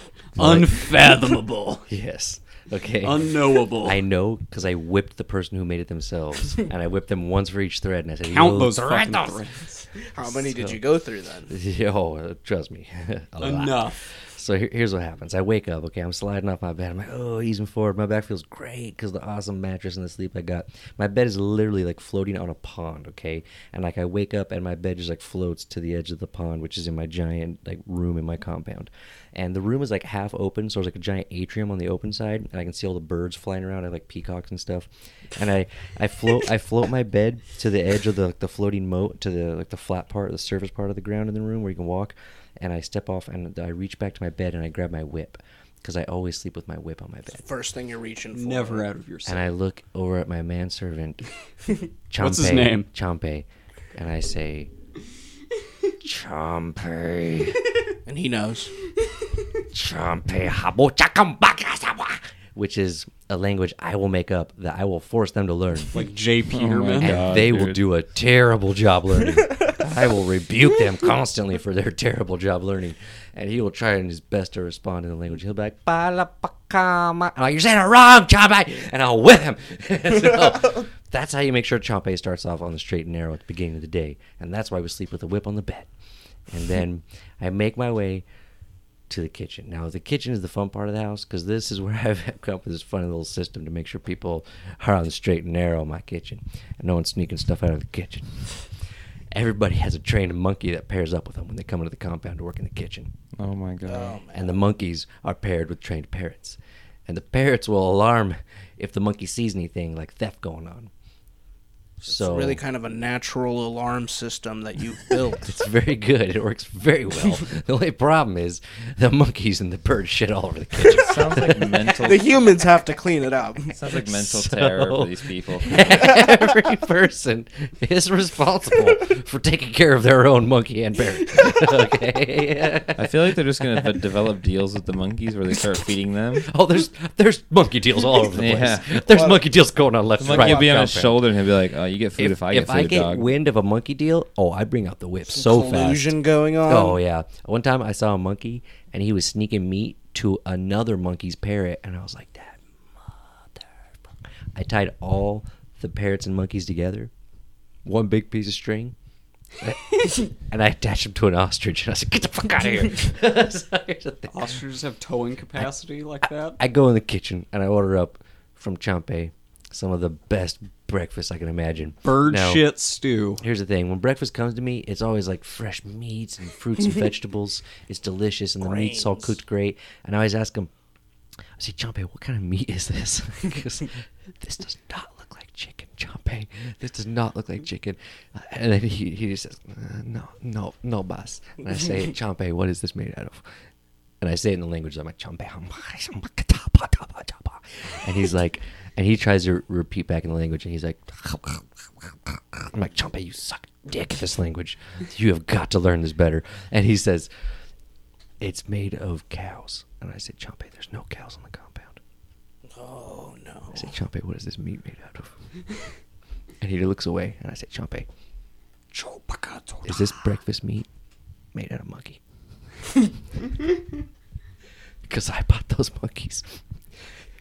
Unfathomable. Yes. Okay. Unknowable. I know because I whipped the person who made it themselves, and I whipped them once for each thread. And I said, Count "Yo, those thread fucking those." threads. How many did you go through then? Yo, uh, trust me, a lot. Enough. So here- here's what happens. I wake up. Okay, I'm sliding off my bed. I'm like, oh, easing forward. My back feels great because the awesome mattress and the sleep I got. My bed is literally like floating on a pond. Okay, and like I wake up and my bed just like floats to the edge of the pond, which is in my giant like room in my compound. And the room is like half open, so there's like a giant atrium on the open side, and I can see all the birds flying around and like peacocks and stuff. And I I float I float my bed to the edge of the like, the floating moat to the like the flat part, the surface part of the ground in the room where you can walk and I step off and I reach back to my bed and I grab my whip because I always sleep with my whip on my bed. First thing you're reaching for. Never out of your And sight. I look over at my manservant, Chompe, What's his name? Chompe, and I say, Chompe, And he knows. Chompe, habo chakambakasawa, which is a language I will make up that I will force them to learn. like Oh Jay Peterman. and Oh God, they will dude. do a terrible job learning. I will rebuke them constantly for their terrible job learning, and he will try and his best to respond in the language. He'll be like, "Balapakama," and I'm like, "You're saying it wrong, Chompe," and I'll whip him. So that's how you make sure Chompe starts off on the straight and narrow at the beginning of the day, and that's why we sleep with a whip on the bed. And then I make my way to the kitchen. Now, the kitchen is the fun part of the house because this is where I've come up with this funny little system to make sure people are on the straight and narrow in my kitchen and no one's sneaking stuff out of the kitchen. Everybody has a trained monkey that pairs up with them when they come into the compound to work in the kitchen. Oh my god. And the monkeys are paired with trained parrots. And the parrots will alarm if the monkey sees anything like theft going on. So It's really kind of a natural alarm system that you built. It's very good. It works very well. the only problem is the monkeys and the birds shit all over the kitchen. Sounds like Oh. mental. the humans have to clean it up. sounds like mental terror So- for these people. Every person is responsible for taking care of their own monkey and parrot. okay. I feel like they're just gonna v- develop deals with the monkeys where they start feeding them. Oh, there's there's monkey deals all over the place. Yeah. There's monkey deals going on left The and monkey right. will be on his Compound. shoulder and he'll be like, "Oh, you get food if, If, I get if food, I get dog." wind of a monkey deal, oh, I bring out the whip so fast. Collusion going Um, on. Oh yeah. One time I saw a monkey and he was sneaking meat to another monkey's parrot, and I was like, "That motherfucker!" I tied all the parrots and monkeys together, one big piece of string, and I attached them to an ostrich. And I said, "Get the fuck out of here!" So here's the thing. Ostriches have towing capacity like that. I go in the kitchen and I order up from Champe some of the best breakfast I can imagine. Bird Now- shit stew. Here's the thing: when breakfast comes to me, it's always like fresh meats and fruits and vegetables. It's delicious, and the meat's all cooked great. And I always ask him, "I say, Chompe, what kind of meat is this? 'Cause this does not look like chicken, Chompe. This does not look like chicken." Uh, And then he, he just says, "Uh, "No, no, no, boss." And I say, "Chompe, what is this made out of?" And I say it in the language I'm like Chompe, and he's like, and he tries to repeat back in the language, and he's like. I'm like, Chompe, you suck dick at this language. You have got to learn this better. And he says, It's made of cows. And I said, Chompe, there's no cows on the compound. Oh, no. I said, Chompe, what is this meat made out of? and he looks away, and I said, Chompe, is this breakfast meat made out of monkey? Because I bought those monkeys